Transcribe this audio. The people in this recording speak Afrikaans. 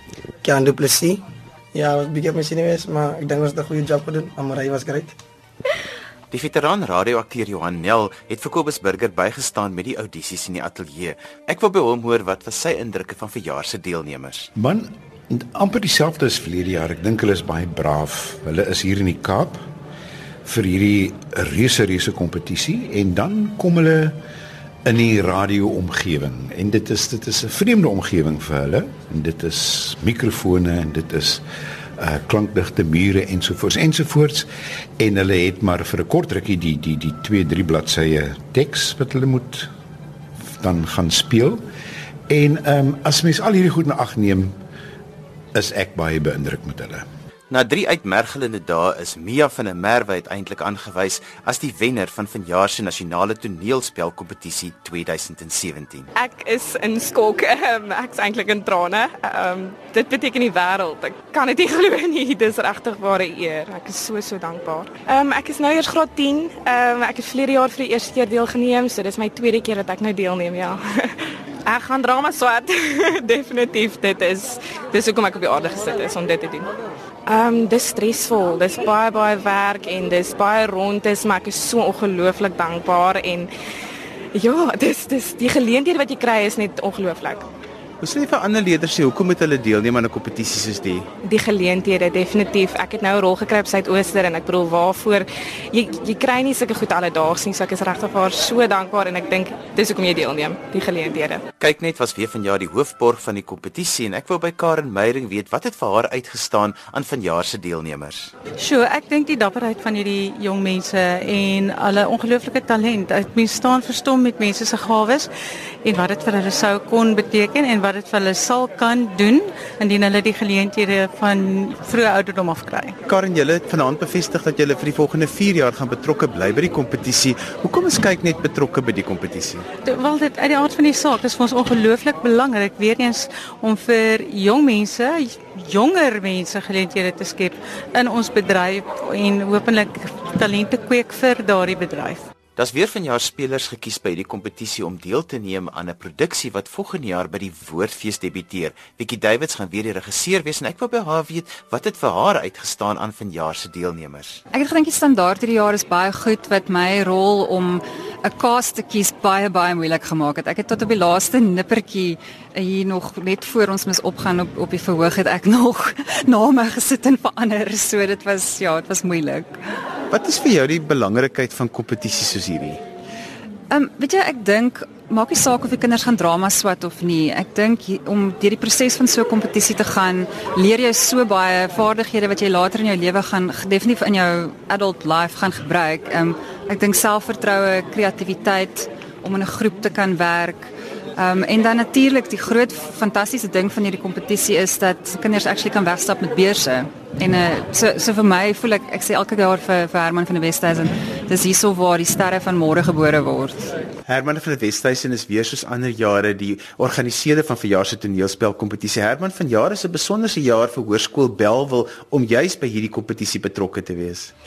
Kian Du Plessis. Ja, was bietjie my senuwees, maar ek dink ons het 'n goeie job gedoen. Amarai was great. Die veteraan radioakteur Johan Nel het vir Kobus Burger bygestaan met die audisies in die ateljee. Ek wil by hom hoor wat was sy indrukke van verjaar se deelnemers. Man, amper dieselfde as verlede jaar. Ek dink hulle is baie braaf. Hulle is hier in die Kaap vir hierdie reuse reuse kompetisie en dan kom hulle in die radio omgewing en dit is dit is 'n vreemde omgewing vir hulle en dit is mikrofone en dit is uh klankdigte mure ensovoorts ensovoorts en hulle het maar vir 'n kort rukkie die die die 2 3 bladsye teks wat hulle moet dan gaan speel en ehm um, as mens al hierdie goed na ag neem is ek baie beïndruk met hulle Na 3 uitmergelende dae is Mia van der Merwe uiteindelik aangewys as die wenner van vanjaar se nasionale toneelspelkompetisie 2017. Ek is in skok. Um, ek's eintlik in trane. Ehm um, dit beteken die wêreld. Ek kan dit nie glo nie. Dis regtig ware eer. Ek is so so dankbaar. Ehm um, ek is nou eers graad 10. Ehm um, ek het verlede jaar vir die eerste keer deelgeneem, so dis my tweede keer dat ek nou deelneem, ja. ek gaan drama swat. Definitief dit is dis hoekom ek op die aarde gesit is om dit te doen. Ehm um, dis stresvol. Dis baie baie werk en dis baie rondes, maar ek is so ongelooflik dankbaar en ja, dis dis die geleenthede wat jy kry is net ongelooflik. Hoe sê jy vir ander leerders sê hoekom moet hulle deelneem aan 'n kompetisie soos die? Die geleenthede definitief. Ek het nou 'n rol gekry op Suidooster en ek bedoel waarvoor jy jy kry nie sulke goed alledaags nie, so ek is regtig vir haar so dankbaar en ek dink dis hoekom jy deelneem, die geleenthede. Kyk net was weer vanjaar die hoofborg van die kompetisie en ek wou by Karen Meyering weet wat het vir haar uitgestaan aan vanjaar se deelnemers. Sjoe, ek dink die dapperheid van hierdie jong mense en hulle ongelooflike talent. Ek mens staan verstom met mense se gawes en wat dit vir hulle sou kon beteken en wat dit vir hulle sal kan doen indien hulle die geleenthede van vroeë ouderdom af kry. Karen, julle het vanaand bevestig dat julle vir die volgende 4 jaar gaan betrokke bly by die kompetisie. Hoekom is kyk net betrokke by die kompetisie? Wel dit uit die aard van die saak is vir ons ongelooflik belangrik weer eens om vir jong mense, jonger mense geleenthede te skep in ons bedryf en hopelik talente kweek vir daardie bedryf. Daar's weer vanjaar spelers gekies by die kompetisie om deel te neem aan 'n produksie wat volgende jaar by die Woordfees debuteer. Vicky Davids gaan weer die regisseur wees en ek wou by haar weet wat het vir haar uitgestaan aan vanjaar se deelnemers. Ek het gedink die standaard hierdie jaar is baie goed wat my rol om 'n cast te kies baie baie moeilik gemaak het. Ek het tot op die laaste nippertjie hier nog net voor ons mis opgaan op op die verhoog het ek nog name gesit en verander. So dit was ja, dit was moeilik. Wat is vir jou die belangrikheid van kompetisies soos hierdie? Ehm um, weet jy ek dink maak nie saak of die kinders gaan drama swat of nie. Ek dink om deur die proses van so 'n kompetisie te gaan, leer jy so baie vaardighede wat jy later in jou lewe gaan definitief in jou adult life gaan gebruik. Ehm um, ek dink selfvertroue, kreatiwiteit om in 'n groep te kan werk. Ehm um, en dan natuurlik die groot fantastiese ding van hierdie kompetisie is dat kinders actually kan wegstap met beurse. En uh, so so vir my voel ek ek sê elke jaar vir vir Herman van die Westhuizen, dis hierso waar die sterre van môre gebore word. Herman van die Westhuizen is weer soos ander jare die organiseerder van verjaar se toneelspel kompetisie. Herman van jaar is 'n besonderse jaar vir Hoërskool Belwel om juis by hierdie kompetisie betrokke te wees.